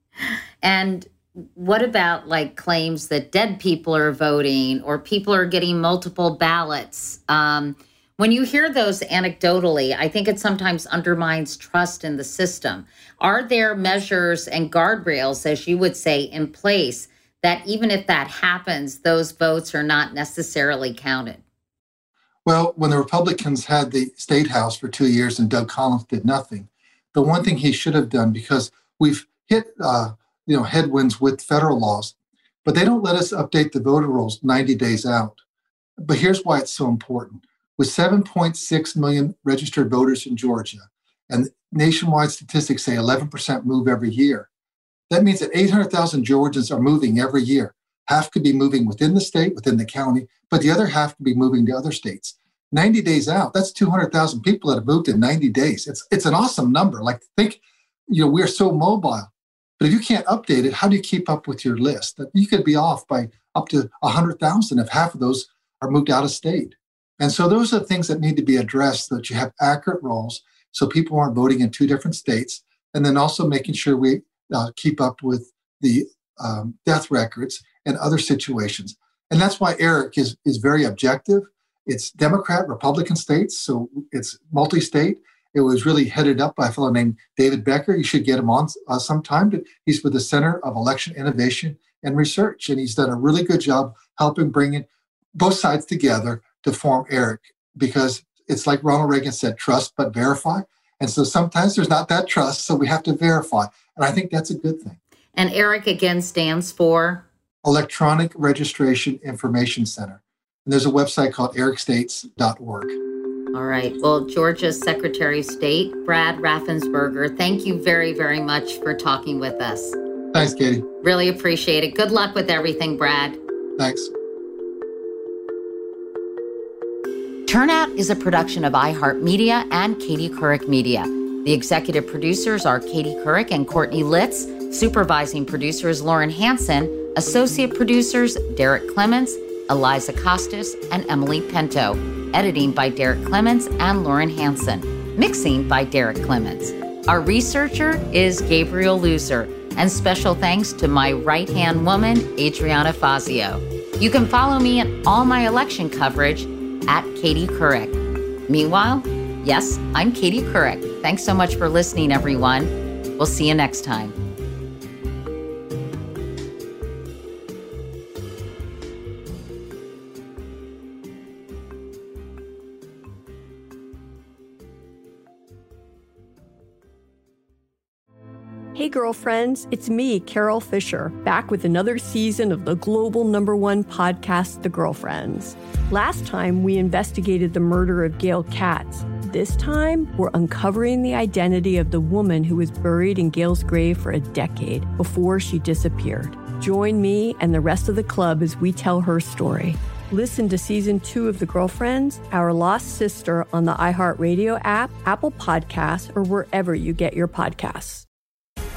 And what about like claims that dead people are voting or people are getting multiple ballots? Um, when you hear those anecdotally, I think it sometimes undermines trust in the system. Are there measures and guardrails, as you would say, in place that even if that happens, those votes are not necessarily counted? Well, when the Republicans had the state house for two years and Doug Collins did nothing, the one thing he should have done because we've hit uh, you know headwinds with federal laws, but they don't let us update the voter rolls 90 days out. But here's why it's so important: with 7.6 million registered voters in Georgia, and nationwide statistics say 11% move every year. That means that 800,000 Georgians are moving every year. Half could be moving within the state, within the county, but the other half could be moving to other states. 90 days out, that's 200,000 people that have moved in 90 days. It's, it's an awesome number. Like, think, you know, we're so mobile. But if you can't update it, how do you keep up with your list? That you could be off by up to 100,000 if half of those are moved out of state. And so those are things that need to be addressed that you have accurate rolls so people aren't voting in two different states. And then also making sure we uh, keep up with the um, death records and other situations. And that's why ERIC is, is very objective. It's Democrat, Republican states, so it's multi state. It was really headed up by a fellow named David Becker. You should get him on uh, sometime. He's with the Center of Election Innovation and Research, and he's done a really good job helping bring in both sides together to form ERIC because it's like Ronald Reagan said trust but verify. And so sometimes there's not that trust, so we have to verify. And I think that's a good thing. And ERIC again stands for Electronic Registration Information Center. And there's a website called ericstates.org. All right. Well, Georgia's Secretary of State, Brad Raffensperger, thank you very, very much for talking with us. Thanks, Katie. Really appreciate it. Good luck with everything, Brad. Thanks. Turnout is a production of iHeartMedia and Katie Couric Media. The executive producers are Katie Couric and Courtney Litz. Supervising producer is Lauren Hanson. Associate producers Derek Clements, Eliza Costas, and Emily Pento. Editing by Derek Clements and Lauren Hanson. Mixing by Derek Clements. Our researcher is Gabriel Loser. And special thanks to my right hand woman, Adriana Fazio. You can follow me in all my election coverage at Katie Couric. Meanwhile, yes, I'm Katie Couric. Thanks so much for listening, everyone. We'll see you next time. Hey, girlfriends, it's me, Carol Fisher, back with another season of the global number one podcast, The Girlfriends. Last time, we investigated the murder of Gail Katz this time, we're uncovering the identity of the woman who was buried in Gail's grave for a decade before she disappeared. Join me and the rest of the club as we tell her story. Listen to season two of The Girlfriends, Our Lost Sister on the iHeartRadio app, Apple Podcasts, or wherever you get your podcasts.